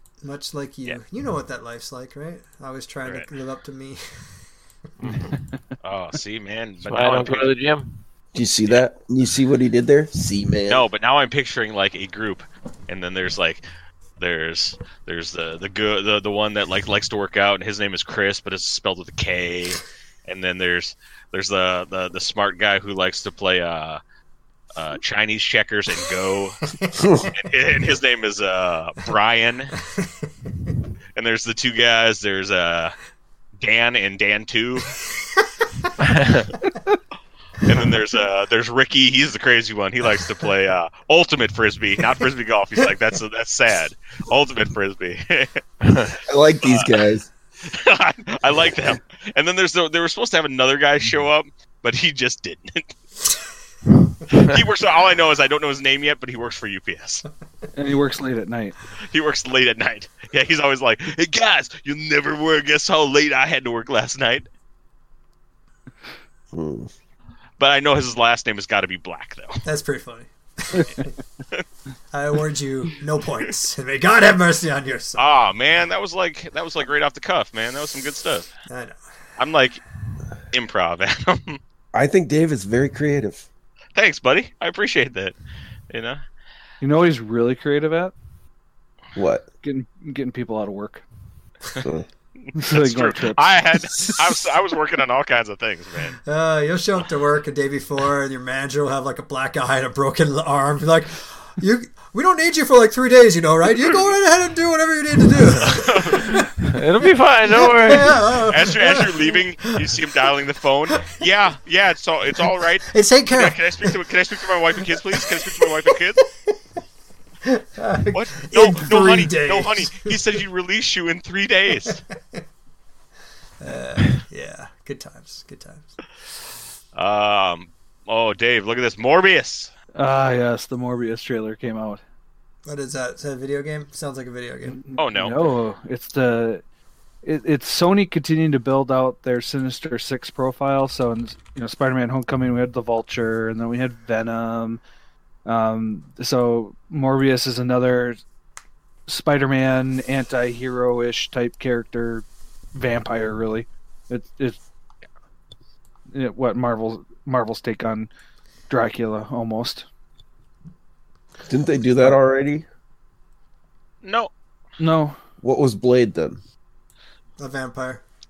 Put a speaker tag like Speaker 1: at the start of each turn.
Speaker 1: Much like you,
Speaker 2: Yeah.
Speaker 1: you know what that life's like, right? Always trying
Speaker 2: Right.
Speaker 1: to live up to me.
Speaker 2: Oh, see, man,
Speaker 3: That's
Speaker 2: but
Speaker 3: why I
Speaker 2: now I'm
Speaker 3: don't go to
Speaker 2: pic-
Speaker 3: the gym.
Speaker 4: Do you see that? You see what he did there? See, man.
Speaker 2: no, but now I'm picturing like a group, and then there's like. There's there's the the good the, the one that like likes to work out and his name is Chris but it's spelled with a K, and then there's there's the the, the smart guy who likes to play uh, uh, Chinese checkers and go, and, and his name is uh, Brian, and there's the two guys there's uh, Dan and Dan two, And then there's uh there's Ricky. He's the crazy one. He likes to play uh, ultimate frisbee, not frisbee golf. He's like that's that's sad. Ultimate frisbee.
Speaker 4: I like
Speaker 2: Uh,
Speaker 4: these guys.
Speaker 2: I, I like them. And then there's the, they were supposed to have another guy show up, but he just didn't. he works. All I know is I don't know his name yet, but he works for UPS.
Speaker 5: and he works late at night.
Speaker 2: He works late at night. Yeah, he's always like, "Hey guys, you'll never work. Guess how late I had to work last night."
Speaker 4: Hmm.
Speaker 2: But I know his last name has got to be Black, though.
Speaker 1: That's pretty funny. I award you no points, and may God have mercy on your soul.
Speaker 2: Ah, man, that was like that was like right off the cuff, man. That was some good stuff.
Speaker 1: I know.
Speaker 2: I'm like improv, Adam.
Speaker 4: I think Dave is very creative.
Speaker 2: Thanks, buddy. I appreciate that. You know,
Speaker 5: You know what he's really creative at?
Speaker 4: What?
Speaker 5: Getting getting people out of work.
Speaker 4: Uh,
Speaker 5: So they
Speaker 2: That's
Speaker 5: go on
Speaker 2: true.
Speaker 5: trips.
Speaker 2: I had I was I was working on all kinds of things, man.
Speaker 1: Uh, you'll show up to work a day before, and your manager will have like a black eye and a broken arm. You're like, you, we don't need you for like three days, you know, right? You go right ahead and do whatever you need to do.
Speaker 3: It'll be fine. Don't worry.
Speaker 1: yeah, uh,
Speaker 2: As you're, as you're leaving, you see him dialing the phone. Yeah, yeah, it's all it's all right.
Speaker 1: hey, take care.
Speaker 2: Yeah, can I speak to can I speak to my wife and kids, please? Can I speak to my wife and kids? What? No,
Speaker 1: In
Speaker 2: no,
Speaker 1: three
Speaker 2: honey, no,
Speaker 1: days.
Speaker 2: honey. He said he'd release you in three days.
Speaker 1: Yeah, good times, good times.
Speaker 2: Um. Oh, Dave, look at this, Morbius.
Speaker 5: Ah, yes, the Morbius trailer came out.
Speaker 1: What is that? Is that a video game? Sounds like a video game.
Speaker 2: Oh no.
Speaker 5: No, it's the it, it's Sony continuing to build out their Sinister Six profile. So in you know Spider-Man: Homecoming, we had the Vulture, and then we had Venom. Um, so Morbius is another Spider-Man anti-hero-ish type character, vampire really. It's it's it, what Marvel Marvel's take on Dracula almost.
Speaker 4: didn't they do that already?
Speaker 2: No.
Speaker 5: No,
Speaker 4: What was Blade then?
Speaker 1: A vampire,